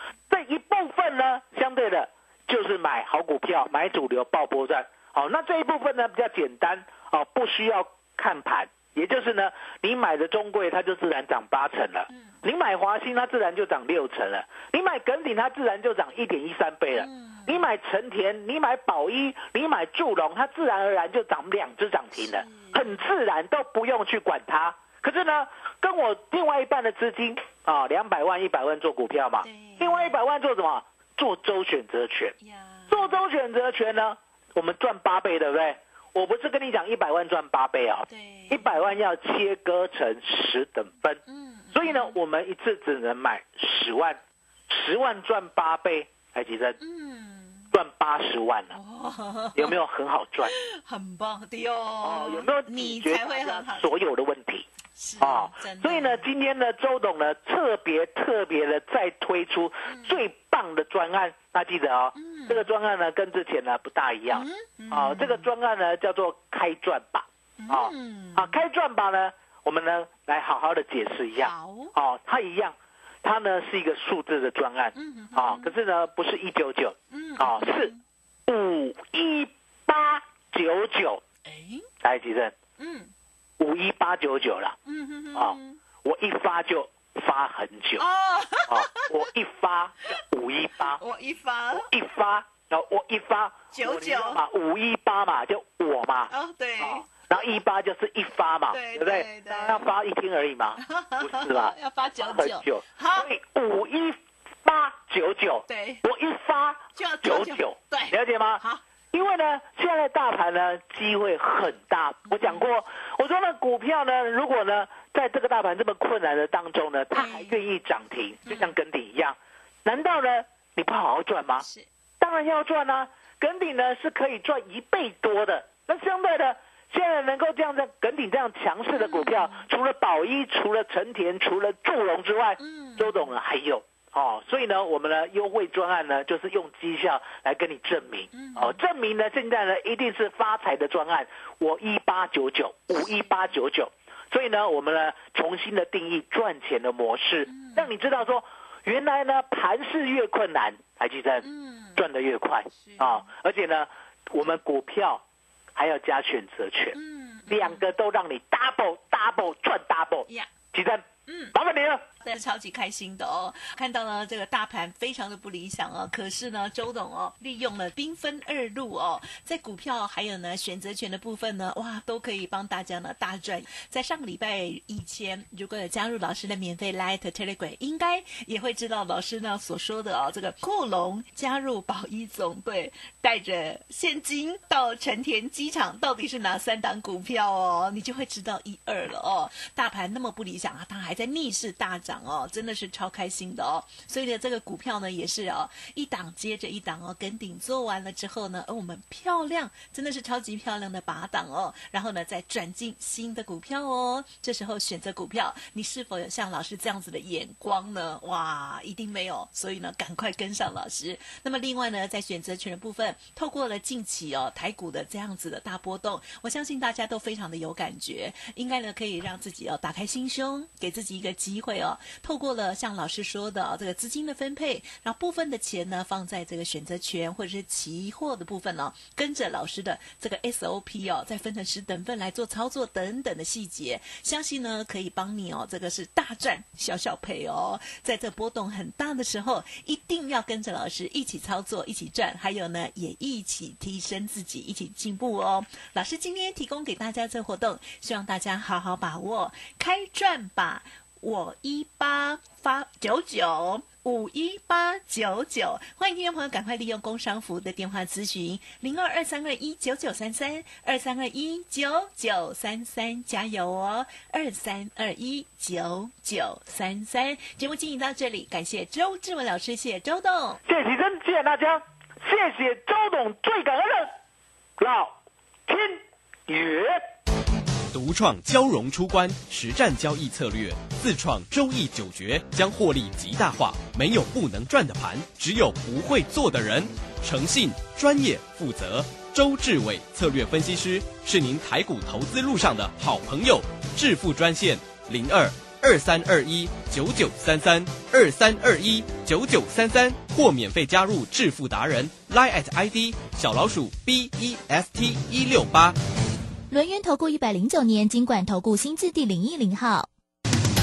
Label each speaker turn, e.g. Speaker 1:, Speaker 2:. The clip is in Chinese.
Speaker 1: 这一部分呢，相对的就是买好股票，买主流爆波段。好、那这一部分呢比较简单哦、不需要看盘，也就是呢，你买的中贵它就自然涨八成了。
Speaker 2: 嗯
Speaker 1: 你买华兴，它自然就涨六成了；你买耿鼎，它自然就涨一点一三倍了；
Speaker 2: 嗯
Speaker 1: 你买成田，你买宝一，你买祝融，它自然而然就涨两只涨停了，
Speaker 2: 是
Speaker 1: 很自然，都不用去管它。可是呢，跟我另外一半的资金啊，两百万、一百万做股票嘛
Speaker 2: 对，
Speaker 1: 另外一百万做什么？做周选择权。
Speaker 2: 呀，
Speaker 1: 做周选择权呢，我们赚八倍，对不对？我不是跟你讲一百万赚八倍啊、
Speaker 2: 对，
Speaker 1: 一百万要切割成十等分。
Speaker 2: 嗯，嗯
Speaker 1: 所以呢，我们一次只能买十万，十万赚八倍，哎，其实
Speaker 2: 嗯，
Speaker 1: 赚八十万了、
Speaker 2: 哦，
Speaker 1: 有没有很好赚？
Speaker 2: 很棒的哟，哦
Speaker 1: 有没有
Speaker 2: 你
Speaker 1: 解决
Speaker 2: 才会
Speaker 1: 大
Speaker 2: 很
Speaker 1: 家
Speaker 2: 好
Speaker 1: 所有的问题
Speaker 2: 是
Speaker 1: 啊、
Speaker 2: 真的，
Speaker 1: 所以呢，今天呢，周董呢特别特别的再推出最棒的专案，那记得哦，
Speaker 2: 嗯
Speaker 1: 这个专案呢跟之前呢不大一样
Speaker 2: 嗯，嗯
Speaker 1: 啊、这个专案呢叫做开赚吧，啊、
Speaker 2: 嗯
Speaker 1: 啊，开赚吧呢，我们呢来好好的解释一下。
Speaker 2: 好，
Speaker 1: 哦，它一样，它呢是一个数字的专案，
Speaker 2: 嗯嗯
Speaker 1: 啊、可是呢不是一九九，
Speaker 2: 嗯，
Speaker 1: 啊是五一八九九，
Speaker 2: 哎，
Speaker 1: 来吉正，
Speaker 2: 嗯
Speaker 1: 五一八九九了，
Speaker 2: 嗯哼哼，
Speaker 1: 啊我一发就发很久，啊、
Speaker 2: 哦，
Speaker 1: 我一发五一八，
Speaker 2: 我一发，
Speaker 1: 一发，然后我一发我
Speaker 2: 九九
Speaker 1: 你知道嘛，五一八嘛，就我嘛，
Speaker 2: 哦对，
Speaker 1: 啊然后一八就是一发嘛，
Speaker 2: 对
Speaker 1: 不对？
Speaker 2: 对对？
Speaker 1: 当然要发一天而已嘛，不是吧
Speaker 2: 要发九
Speaker 1: 很
Speaker 2: 九，
Speaker 1: 久，
Speaker 2: 好
Speaker 1: 所以五一八九九，
Speaker 2: 对
Speaker 1: 我一发
Speaker 2: 就要
Speaker 1: 九
Speaker 2: 99
Speaker 1: 九，
Speaker 2: 对
Speaker 1: 了解吗？
Speaker 2: 好，
Speaker 1: 因为呢，现在大盘呢机会很大，我讲过，我说呢股票呢，如果呢在这个大盘这么困难的当中呢，它还愿意涨停，就像跟顶一样，难道呢你不好好赚吗？
Speaker 2: 是，
Speaker 1: 当然要赚啊，耿鼎呢是可以赚一倍多的。那相对的，现在能够这样在耿鼎这样强势的股票，除了宝一、除了成田、除了祝融之外，
Speaker 2: 嗯
Speaker 1: 周董呢还有哦，所以呢，我们呢优惠专案呢，就是用绩效来跟你证明
Speaker 2: 嗯，
Speaker 1: 哦，证明呢现在呢一定是发财的专案，我一八九九五一八九九，所以呢，我们呢重新的定义赚钱的模式，
Speaker 2: 嗯
Speaker 1: 让你知道说，原来呢盘势越困难，台积电
Speaker 2: 嗯，
Speaker 1: 赚得越快
Speaker 2: 是
Speaker 1: 啊、哦，而且呢，我们股票还要加选择权，
Speaker 2: 嗯，
Speaker 1: 两个都让你 double double 赚 double，
Speaker 2: 呀。
Speaker 1: 积电，
Speaker 2: 嗯，
Speaker 1: 麻烦你了。
Speaker 2: 但是超级开心的哦！看到呢这个大盘非常的不理想哦，可是呢周董哦利用了兵分二路哦，在股票还有呢选择权的部分呢，哇都可以帮大家呢大赚。在上个礼拜以前，如果有加入老师的免费 Light Telegram，应该也会知道老师呢所说的哦，这个库龙加入宝一总队，带着现金到成田机场，到底是哪三档股票哦？你就会知道一二了哦。大盘那么不理想啊，它还在逆势大涨哦，真的是超开心的哦。所以呢，这个股票呢也是哦，一档接着一档哦，跟顶做完了之后呢，哦而我们漂亮，真的是超级漂亮的拔档哦，然后呢再转进新的股票哦。这时候选择股票，你是否有像老师这样子的眼光呢？哇，一定没有，所以呢，赶快跟上老师。那么另外呢，在选择权的部分，透过了近期哦台股的这样子的大波动，我相信大家都非常的有感觉，应该呢可以让自己哦打开心胸，给自己一个机会哦。透过了像老师说的、哦、这个资金的分配，然后部分的钱呢放在这个选择权或者是期货的部分哦，跟着老师的这个 SOP 哦，再分成十等份来做操作等等的细节，相信呢可以帮你哦，这个是大赚小小赔哦。在这波动很大的时候，一定要跟着老师一起操作，一起赚，还有呢，也一起提升自己，一起进步哦。老师今天提供给大家这活动，希望大家好好把握，开赚吧！我一八发九九。五一八九九，欢迎听众朋友赶快利用工商服务的电话咨询零二二三二一九九三三二三二一九九三三，加油哦！二三二一九九三三，节目进行到这里，感谢周志文老师，谢谢周董。
Speaker 1: 谢谢提升，谢谢大家，谢谢周董，最感恩的老天爷。
Speaker 3: 独创交融出关实战交易策略，自创周易九诀，将获利极大化。没有不能赚的盘，只有不会做的人。诚信、专业、负责，周志伟策略分析师是您台股投资路上的好朋友。致富专线零二二三二一九九三三二三二一九九三三，或免费加入致富达人 Line at ID 小老鼠 B E S T 一六八。
Speaker 4: 轮源投顾一百零九年经管投顾新字第零一零号。